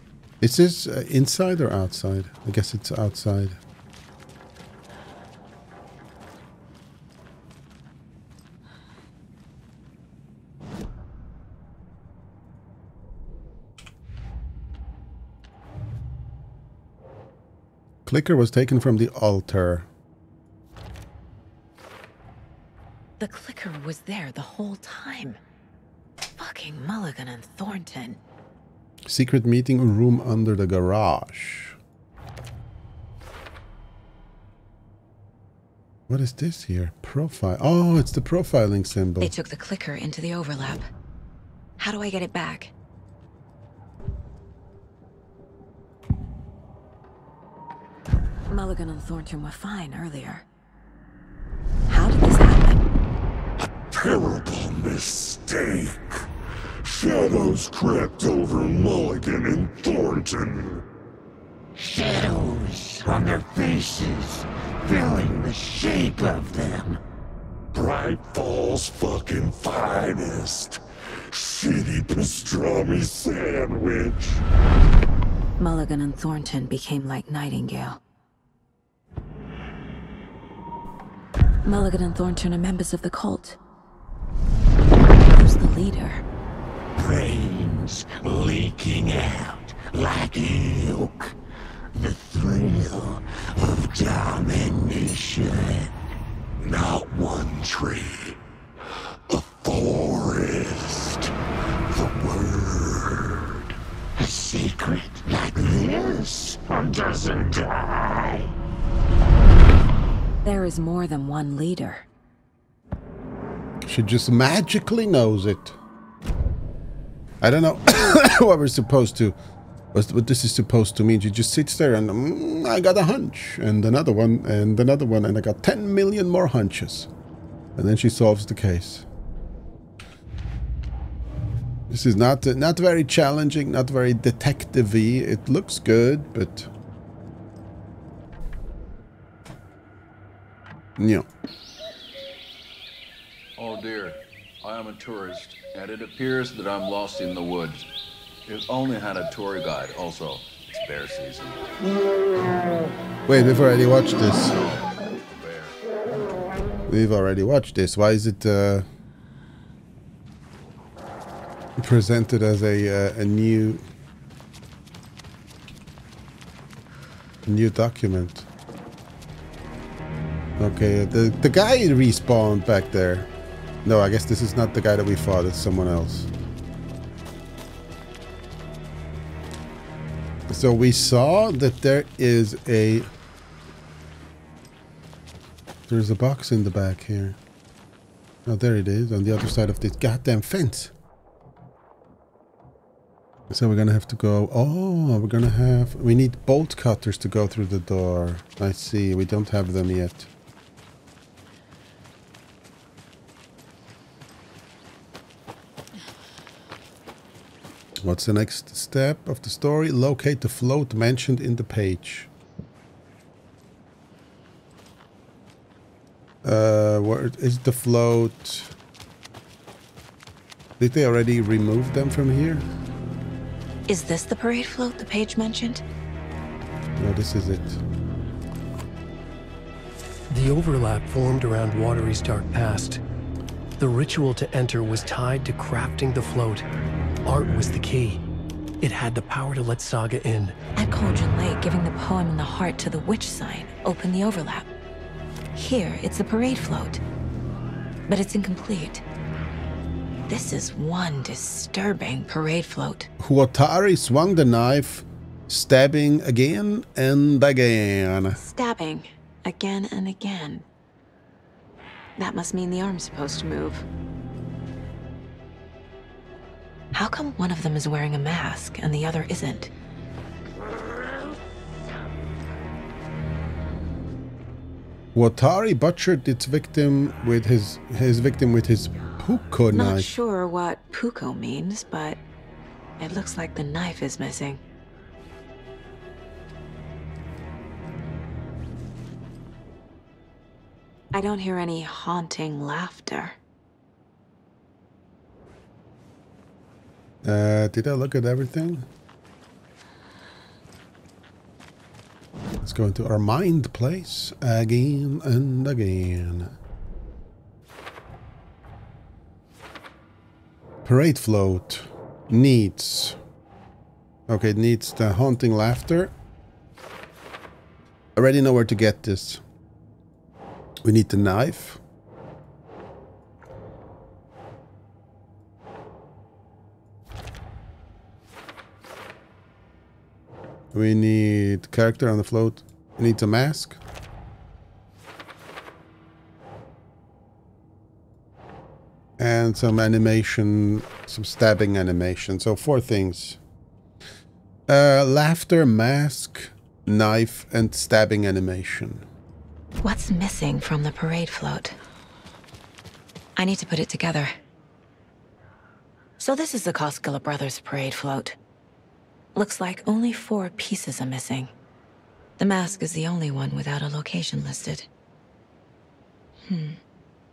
Is this uh, inside or outside? I guess it's outside. Clicker was taken from the altar. The clicker was there the whole time. Fucking Mulligan and Thornton. Secret meeting room under the garage. What is this here? Profile. Oh, it's the profiling symbol. They took the clicker into the overlap. How do I get it back? Mulligan and Thornton were fine earlier. How did this happen? A Terrible mistake. Shadows crept over Mulligan and Thornton. Shadows on their faces, filling the shape of them. Bright Falls fucking finest. Shitty pastrami sandwich. Mulligan and Thornton became like Nightingale. Mulligan and Thornton are members of the cult. Who's the leader? brains leaking out like milk. The thrill of domination. Not one tree, a forest. The word. A secret like this doesn't die. There is more than one leader. She just magically knows it. I don't know what we're supposed to, what this is supposed to mean. She just sits there and mm, I got a hunch, and another one, and another one, and I got 10 million more hunches. And then she solves the case. This is not not very challenging, not very detective-y. It looks good, but yeah. Oh dear, I am a tourist, and it appears that I'm lost in the woods. If only had a tour guide. Also, it's bear season. Wait, we've already watched this. We've already watched this. Why is it uh, presented as a uh, a new new document? Okay, the the guy respawned back there. No, I guess this is not the guy that we fought. It's someone else. So we saw that there is a there's a box in the back here. Oh, there it is, on the other side of this goddamn fence. So we're gonna have to go. Oh, we're gonna have. We need bolt cutters to go through the door. I see. We don't have them yet. What's the next step of the story? Locate the float mentioned in the page. Uh, where is the float? Did they already remove them from here? Is this the parade float the page mentioned? No, this is it. The overlap formed around Watery's dark past. The ritual to enter was tied to crafting the float. Art was the key. It had the power to let Saga in. At Cauldron Lake, giving the poem and the heart to the witch sign opened the overlap. Here, it's the parade float. But it's incomplete. This is one disturbing parade float. Huotari swung the knife, stabbing again and again. Stabbing again and again. That must mean the arm's supposed to move. How come one of them is wearing a mask and the other isn't? Huotari butchered its victim with his his victim with his puukko knife. Not sure what puukko means, but it looks like the knife is missing. I don't hear any haunting laughter. Uh, did I look at everything? Let's go into our mind place again and again. Parade float needs. Okay, it needs the haunting laughter. Already know where to get this. We need the knife. We need character on the float. We need a mask. And some animation, some stabbing animation. So four things. Uh, laughter, mask, knife, and stabbing animation. What's missing from the parade float? I need to put it together. So this is the Koskela Brothers parade float. Looks like only four pieces are missing. The mask is the only one without a location listed. Hmm.